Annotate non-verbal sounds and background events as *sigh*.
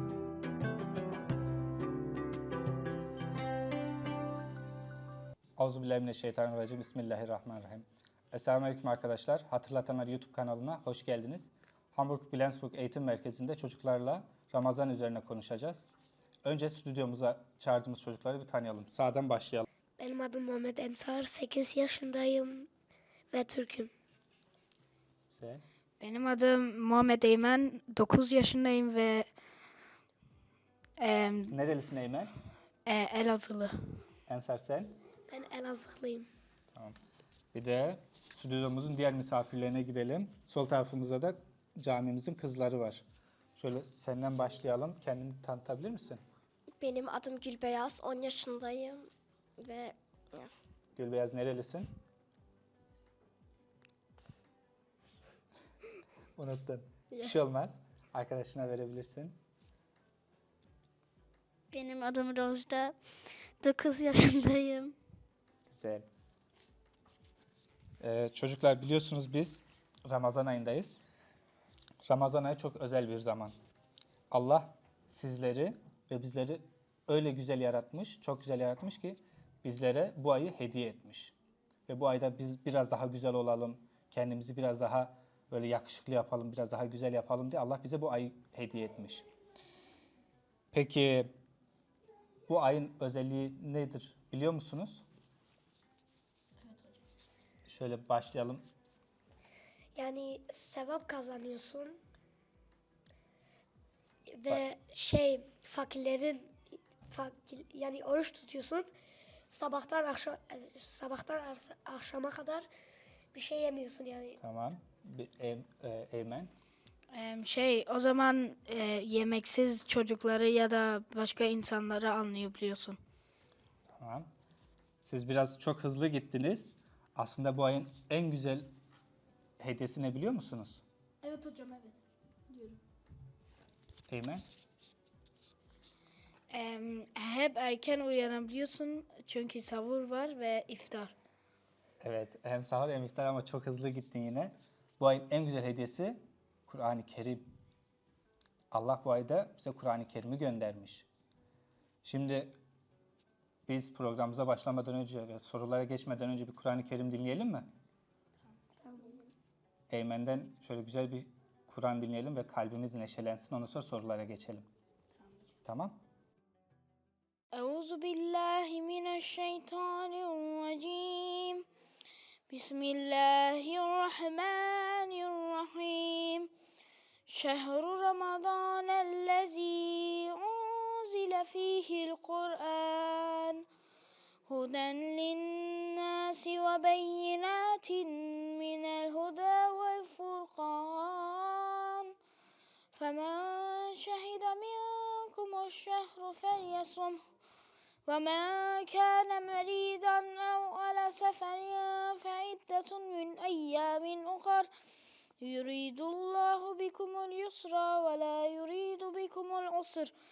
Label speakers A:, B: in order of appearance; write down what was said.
A: Euzubillahimineşşeytanirracim. Bismillahirrahmanirrahim. Esselamu Aleyküm arkadaşlar. Hatırlatanlar YouTube kanalına hoş geldiniz. Hamburg Bilensburg Eğitim Merkezi'nde çocuklarla Ramazan üzerine konuşacağız. Önce stüdyomuza çağırdığımız çocukları bir tanıyalım. Sağdan başlayalım.
B: Benim adım Muhammed Ensar, 8 yaşındayım ve Türk'üm.
A: Güzel.
C: Benim adım Muhammed Eymen, 9 yaşındayım ve e,
A: Nerelisin Eymen?
C: e, Elazığlı.
A: Ensar sen?
B: Ben Elazığlıyım.
A: Tamam. Bir de stüdyomuzun diğer misafirlerine gidelim. Sol tarafımızda da camimizin kızları var. Şöyle senden başlayalım. Kendini tanıtabilir misin?
D: Benim adım Gülbeyaz, 10 yaşındayım ve
A: Gülbeyaz nerelisin? *laughs* Unuttun. Bir şey olmaz. Arkadaşına verebilirsin.
E: Benim adım Rojda. 9 yaşındayım.
A: Güzel. Ee, çocuklar biliyorsunuz biz Ramazan ayındayız. Ramazan ayı çok özel bir zaman. Allah sizleri ve bizleri öyle güzel yaratmış, çok güzel yaratmış ki bizlere bu ayı hediye etmiş. Ve bu ayda biz biraz daha güzel olalım, kendimizi biraz daha böyle yakışıklı yapalım, biraz daha güzel yapalım diye Allah bize bu ayı hediye etmiş. Peki bu ayın özelliği nedir biliyor musunuz? Şöyle başlayalım.
B: Yani sevap kazanıyorsun ve şey fakirlerin fakir, yani oruç tutuyorsun. Sabahtan akşam sabahtan akş- akşama kadar bir şey yemiyorsun yani.
A: Tamam. Bir e, Eymen.
C: E, şey o zaman e, yemeksiz çocukları ya da başka insanları anlayabiliyorsun.
A: Tamam. Siz biraz çok hızlı gittiniz. Aslında bu ayın en güzel hediyesi ne biliyor musunuz?
E: Evet hocam evet.
A: Eymen.
C: E, hep erken uyanabiliyorsun çünkü sahur var ve iftar.
A: Evet. Hem sahur hem iftar ama çok hızlı gittin yine. Bu ayın en güzel hediyesi Kur'an-ı Kerim. Allah bu ayda bize Kur'an-ı Kerim'i göndermiş. Şimdi biz programımıza başlamadan önce ve sorulara geçmeden önce bir Kur'an-ı Kerim dinleyelim mi? Eymen'den şöyle güzel bir Kur'an dinleyelim ve kalbimiz neşelensin. Ondan sonra sorulara geçelim. Tamam.
C: Euzu billahi mineşşeytanirracim. Bismillahirrahmanirrahim. Şehru Ramazan ellezî unzile fîhil Kur'an. Huden linnâsi ve beyinâtin الشهر فليصمه ومن كان مريضا أو على سفر فعدة من أيام أخر. يريد الله بكم اليسر ولا يريد بكم العسر